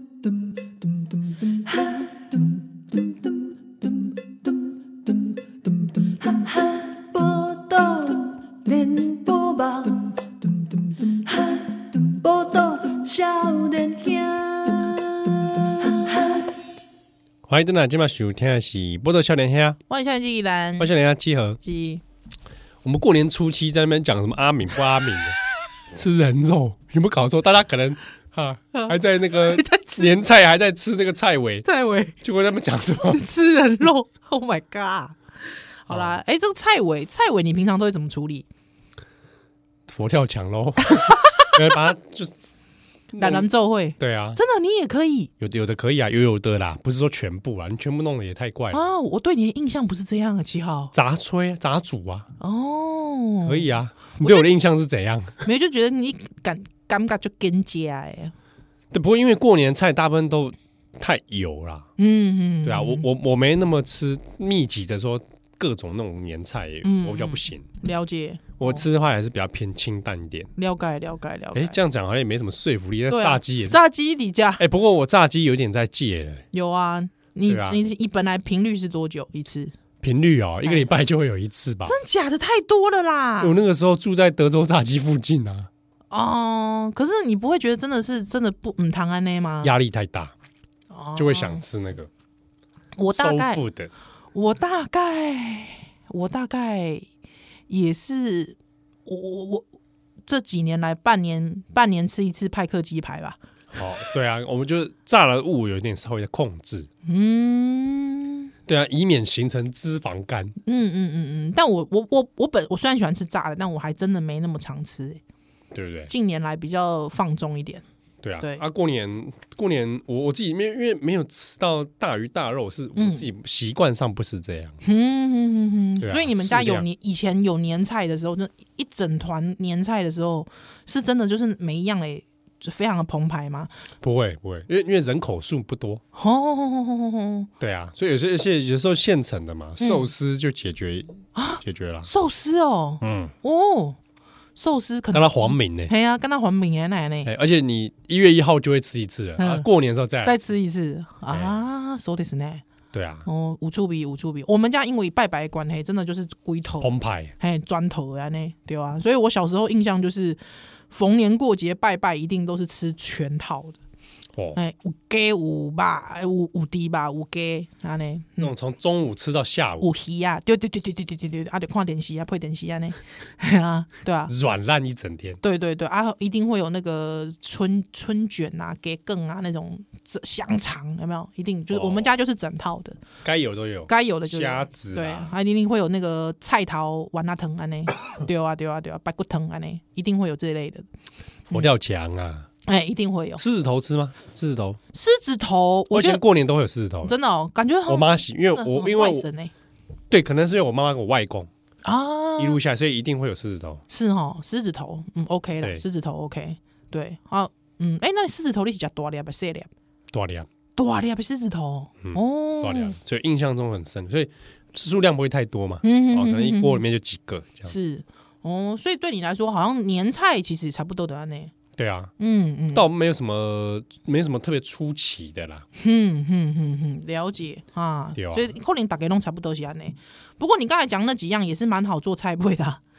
少年兄，欢迎登来，今晚收听的是《波多笑脸虾》，万象季依然波多笑脸虾集合。鸡我们过年初七在那边讲什么阿敏不阿敏的， 吃人肉有没有搞错？大家可能哈啊还在那 个年菜还在吃那个菜尾，蔡伟结果他们讲什么？ 吃人肉 ，Oh my god！好啦，哎、这个蔡伟，蔡伟，你平常都会怎么处理？佛跳墙 喽，然后把它就是懒人奏会，对啊，真的你也可以有的有的可以啊，有有的啦，不是说全部啊，你全部弄的也太怪了。啊！我对你的印象不是这样啊，七号杂炊啊杂煮啊，哦，可以啊。你对我的印象是怎样？没有就觉得你感尴尬就跟接哎，对，不过因为过年菜大部分都太油啦，嗯嗯，对啊，我我我没那么吃密集的说各种那种年菜，嗯我比较不行。了解，我吃的话还是比较偏清淡一点。了解，了解，了解。哎、这样讲好像也没什么说服力。那对啊炸鸡也是，哎、炸鸡你家不过我炸鸡有点在戒了，有啊？你对啊你你本来频率是多久一次？频率哦、一个礼拜就会有一次吧。真假的太多了啦！我那个时候住在德州炸鸡附近啊，哦，可是你不会觉得真的是真的不嗯唐安内吗？压力太大，哦就会想吃那个我大收概腹的。我大概我大概也是我我我这几年来半年半年吃一次派克鸡排吧。哦，对啊，我们就炸了物有点稍微的控制，嗯对啊，以免形成脂肪肝。嗯嗯嗯嗯，但我我我我本我虽然喜欢吃炸的，但我还真的没那么常吃、欸对不对？近年来比较放纵一点。对啊，对啊，过年过年我我自己没有因为没有吃到大鱼大肉，是我嗯自己习惯上不是这样。嗯嗯嗯对嗯，啊所以你们家适有量年以前有年菜的时候，就一整团年菜的时候，是真的就是每一样嘞，就非常的澎湃吗？不会不会，因为因为人口数不多，哦，对啊，所以有些有些有时候现成的嘛，嗯寿司就解决、啊解决了。寿司哦，嗯，哦，寿司可那能它黄，敏呢？嘿呀、啊，跟他黄饼奶奶呢，哎，而且你一月一号就会吃一次了，嗯啊，过年的时候再来再吃一次啊，そうですね。对啊，哦，五处比五处比，我们家因为拜拜的关系，真的就是龟头澎湃，嘿，砖头啊呢，对啊，所以我小时候印象就是，逢年过节拜拜一定都是吃全套的，哦，哎，有鸡有吧，哎，有有猪吧，有鸡安尼，那嗯种从中午吃到下午，有鱼啊，对对对对对对对对，啊，得看电视啊，配电视啊呢，嘿啊，对啊，软烂一整天。对对对啊，一定会有那个春春卷啊、给更啊那种这香肠有没有？一定就是我们家就是整套的，该有都有，该有的就有哦虾子对啊，，还一定会有那个菜头丸啊藤啊呢，对啊对啊对啊，白骨藤啊呢，一定会有这类的，佛嗯跳墙啊，哎，一定会有狮子头吃吗？狮子头，狮子头，我我以觉前得过年都会有狮子头，真的哦，感觉他我们妈喜，因为真的我很因为外我省哎对，可能是因为我妈妈跟我外公啊一，路下来，所以一定会有狮子头。是哦，狮子头，嗯，OK 对了，狮子头 OK，对啊，嗯，哎，那你狮子头你是加多粒还是细粒？多量多粒还是狮子头？嗯哦，多量，啊所以印象中很深，所以数量不会太多嘛，嗯，嗯哦，可能一嗯嗯锅里面就几个这样。是哦，所以对你来说，好像年菜其实也差不多的安呢。对啊，嗯嗯，倒没有什么，没什么特别出奇的啦。嗯嗯嗯嗯，了解啊对啊。所以可能大家拢差不多是安呢。不过你刚才讲那几样也是蛮好做菜味的啊、